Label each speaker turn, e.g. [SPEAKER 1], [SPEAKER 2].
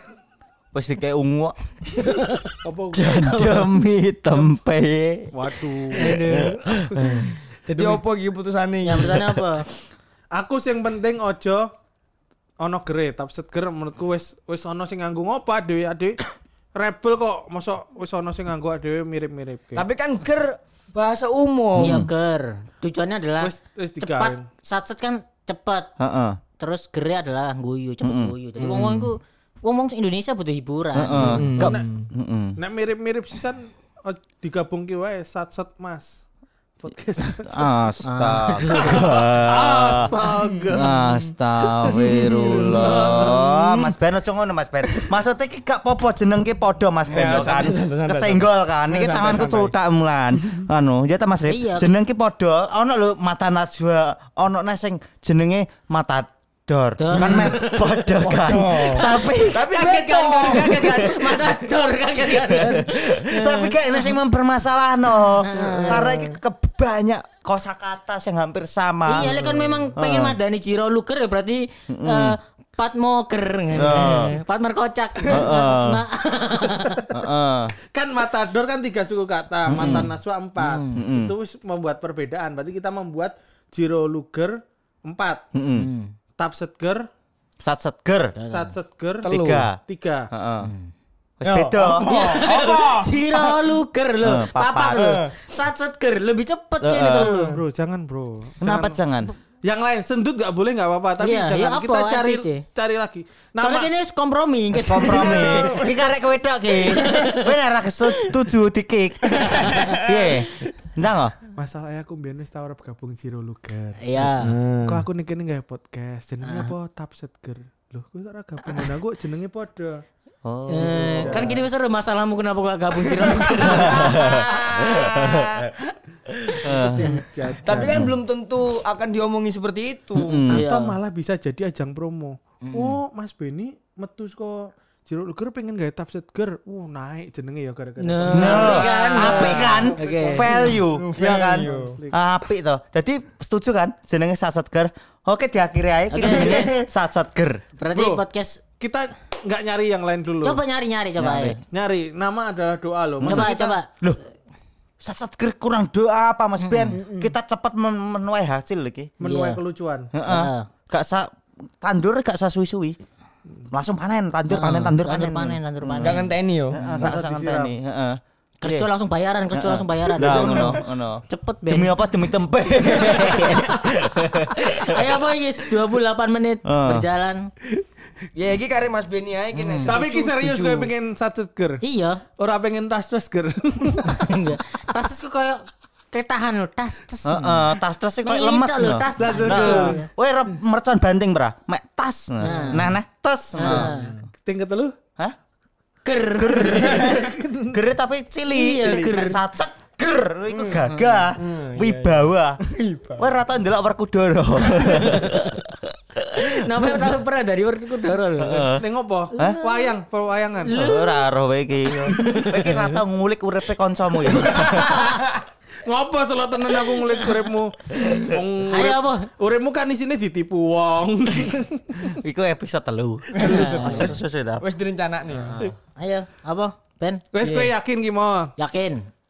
[SPEAKER 1] Wis kayak ungu.
[SPEAKER 2] Apa?
[SPEAKER 1] Demi tempe.
[SPEAKER 2] Waduh.
[SPEAKER 3] Jadi opo iki putusane iki?
[SPEAKER 4] Yang pesannya apa?
[SPEAKER 2] Aku sing penting ojo ono gere tapi seger menurutku wis wis ono sing nganggo ngopa dhewe adik. Rebel kok mosok wis ono sing nganggo dhewe mirip-mirip.
[SPEAKER 3] Tapi kan ger bahasa umum.
[SPEAKER 4] Iya ger. Tujuannya adalah
[SPEAKER 2] Wis- wis
[SPEAKER 4] cepat.
[SPEAKER 2] digawe.
[SPEAKER 4] Satset kan cepat.
[SPEAKER 1] Heeh.
[SPEAKER 4] Terus gere adalah guyu, cepet guyu. Jadi wong-wong iku wong-wong Indonesia butuh hiburan.
[SPEAKER 1] Heeh. Kok Heeh.
[SPEAKER 2] Nek mirip-mirip sisan o- digabungke wae sat-sat Mas. Podcast.
[SPEAKER 1] Astaga.
[SPEAKER 2] Astaga.
[SPEAKER 1] Astagfirullah. Mas Ben ojo ngono Mas Ben. Maksudnya iki gak popo jenengke padha Mas Ben lho
[SPEAKER 3] Ya,
[SPEAKER 1] kan.
[SPEAKER 3] santai, santai, santai,
[SPEAKER 1] Kesenggol kan. Iki
[SPEAKER 3] Santai,
[SPEAKER 1] tanganku
[SPEAKER 3] santai.
[SPEAKER 1] celutak mulan. Anu, ya ta Mas Rip.
[SPEAKER 4] Iya.
[SPEAKER 1] Jenengke padha ono lho mata Najwa, ono neh sing jenenge mata Dor. Kan meh padha kan. Tapi
[SPEAKER 3] Tapi
[SPEAKER 4] Kaget
[SPEAKER 3] beto.
[SPEAKER 4] kan, Ger? kaget kan. Mata dor kaget kan.
[SPEAKER 1] tapi kayaknya sing mempermasalah no karena iki kebanyak kosakata yang hampir sama
[SPEAKER 4] Iya, lek kan memang pengen madani Jiro Luger ya berarti eh, Patmo ger. Patmer kocak. Ma-
[SPEAKER 1] Heeh.
[SPEAKER 2] kan matador kan tiga suku kata, mantan naswa empat. Itu wis membuat perbedaan. Berarti kita membuat Jiro Luger empat, Tap Setger,
[SPEAKER 1] sat setger
[SPEAKER 2] Sat Setger,
[SPEAKER 1] Telu. Tiga. Hmm.
[SPEAKER 2] tiga.
[SPEAKER 1] Heeh. wis
[SPEAKER 3] Yo,
[SPEAKER 1] beda oh,
[SPEAKER 4] Jiro Luger lho,
[SPEAKER 1] Eh, papat.
[SPEAKER 4] papat lho. Satset ger lebih cepet ini kalau lho.
[SPEAKER 2] Bro, jangan bro.
[SPEAKER 1] kenapa jangan
[SPEAKER 2] Yang lain sendut nggak boleh nggak apa-apa. Tapi
[SPEAKER 4] Iya,
[SPEAKER 2] jangan
[SPEAKER 4] iya,
[SPEAKER 2] kita
[SPEAKER 4] apa,
[SPEAKER 2] cari
[SPEAKER 4] asik deh.
[SPEAKER 2] cari lagi.
[SPEAKER 4] Soalnya kan-
[SPEAKER 2] Nama
[SPEAKER 4] ini kompromi.
[SPEAKER 1] Wis kompromi iki karek kowe tok iki kowe ora kesetuju dikik piye oh? ndang kok
[SPEAKER 2] masalahnya aku biar wis tau arep gabung Jiro Luger.
[SPEAKER 4] Iya. Ah.
[SPEAKER 2] Kok aku nih nggak podcast, jenengnya apa Tap Setger. Loh, gue ora gabung Nah, aku jenenge podo.
[SPEAKER 1] oh
[SPEAKER 4] Eh, kan gini besar masalahmu kenapa gak gabung Jiro Luger.
[SPEAKER 3] Tapi kan belum tentu akan diomongin seperti itu.
[SPEAKER 4] Iya.
[SPEAKER 2] atau malah bisa jadi ajang promo. Oh, Mas Beni metu kok Jero Luger pengen gawe tap setger. Uh, naik jenenge ya gara-gara.
[SPEAKER 1] Nah,
[SPEAKER 4] kan?
[SPEAKER 1] apik kan?
[SPEAKER 4] Oke.
[SPEAKER 1] Value, ya kan?
[SPEAKER 3] Value.
[SPEAKER 1] Apik toh. Jadi setuju kan? Jenenge Sasatger. Oke diakhiri aja kita jenenge Sasatger.
[SPEAKER 4] Berarti
[SPEAKER 2] Bro.
[SPEAKER 4] podcast
[SPEAKER 2] Kita nggak nyari yang lain dulu.
[SPEAKER 4] coba Nah, nyari-nyari coba ya.
[SPEAKER 2] Nyari nama adalah doa loh. Masa
[SPEAKER 4] Coba
[SPEAKER 2] kita-
[SPEAKER 4] coba.
[SPEAKER 1] Loh, Sasatger kurang doa apa Mas Ben? Kita cepat men- menuai hasil lagi.
[SPEAKER 2] menuai
[SPEAKER 4] Iya.
[SPEAKER 2] kelucuan.
[SPEAKER 1] Heeh.
[SPEAKER 4] Heeh.
[SPEAKER 1] Gak sa tandur gak sa suwi-suwi. Langsung panen, tandur panen, tandur panen.
[SPEAKER 4] panen, tandur panen.
[SPEAKER 3] Jangan TNI yo.
[SPEAKER 2] Nah.
[SPEAKER 1] Heeh, gak usah ngenteni, heeh. Iya.
[SPEAKER 4] Kerja langsung bayaran, kerja langsung bayaran.
[SPEAKER 1] Nah, ngono, ngono.
[SPEAKER 4] Cepet Ben. Iya.
[SPEAKER 1] Demi apa? Demi tempe.
[SPEAKER 4] Ayo apa guys, 28 menit
[SPEAKER 1] Ah.
[SPEAKER 4] berjalan.
[SPEAKER 3] Ya iki kare Mas Beni ae iki nek
[SPEAKER 2] Tapi
[SPEAKER 3] setuju,
[SPEAKER 2] ki serius
[SPEAKER 3] setuju.
[SPEAKER 2] gue pengen sat setger.
[SPEAKER 4] Iya.
[SPEAKER 2] Ora pengen tas setger.
[SPEAKER 4] Enggak. Tasesku koyo ketahan loh, tas tas.
[SPEAKER 1] Heeh, tas-tas sih Ah. kayak
[SPEAKER 4] Mengincok
[SPEAKER 1] lemes
[SPEAKER 4] loh,
[SPEAKER 1] no.
[SPEAKER 4] tas Iya. tas.
[SPEAKER 1] Nah, Weh rep mercon banting bra, mek tas.
[SPEAKER 4] Nah.
[SPEAKER 1] Nah nah tas.
[SPEAKER 4] Ah.
[SPEAKER 1] Nah.
[SPEAKER 2] Ting ketelu.
[SPEAKER 1] Hah?
[SPEAKER 4] Ger.
[SPEAKER 1] Ger tapi cili.
[SPEAKER 4] Iya, ger.
[SPEAKER 1] Nek sacet ger iku gagah. Wibawa. Weh ra tau ndelok Werkudara.
[SPEAKER 4] Namanya taruh pernah dari Werkudara loh.
[SPEAKER 2] Ning opo? Wayang, perwayangan.
[SPEAKER 1] Ora roh kowe iki. Kowe iki ra tau ngulik uripe kancamu ya.
[SPEAKER 2] Ngopo selo tenan aku ngulik uripmu. Wong
[SPEAKER 4] Ayo,
[SPEAKER 2] urip-
[SPEAKER 4] apa?
[SPEAKER 2] Uripmu kan isine ditipu wong.
[SPEAKER 1] Iku episode 3. Aja sesuai ta.
[SPEAKER 3] wis
[SPEAKER 2] Ah.
[SPEAKER 3] direncanakne.
[SPEAKER 4] Ayo, apa? Ben,
[SPEAKER 2] Wes kowe
[SPEAKER 3] Iya.
[SPEAKER 2] yakin ki mau?
[SPEAKER 4] yakin.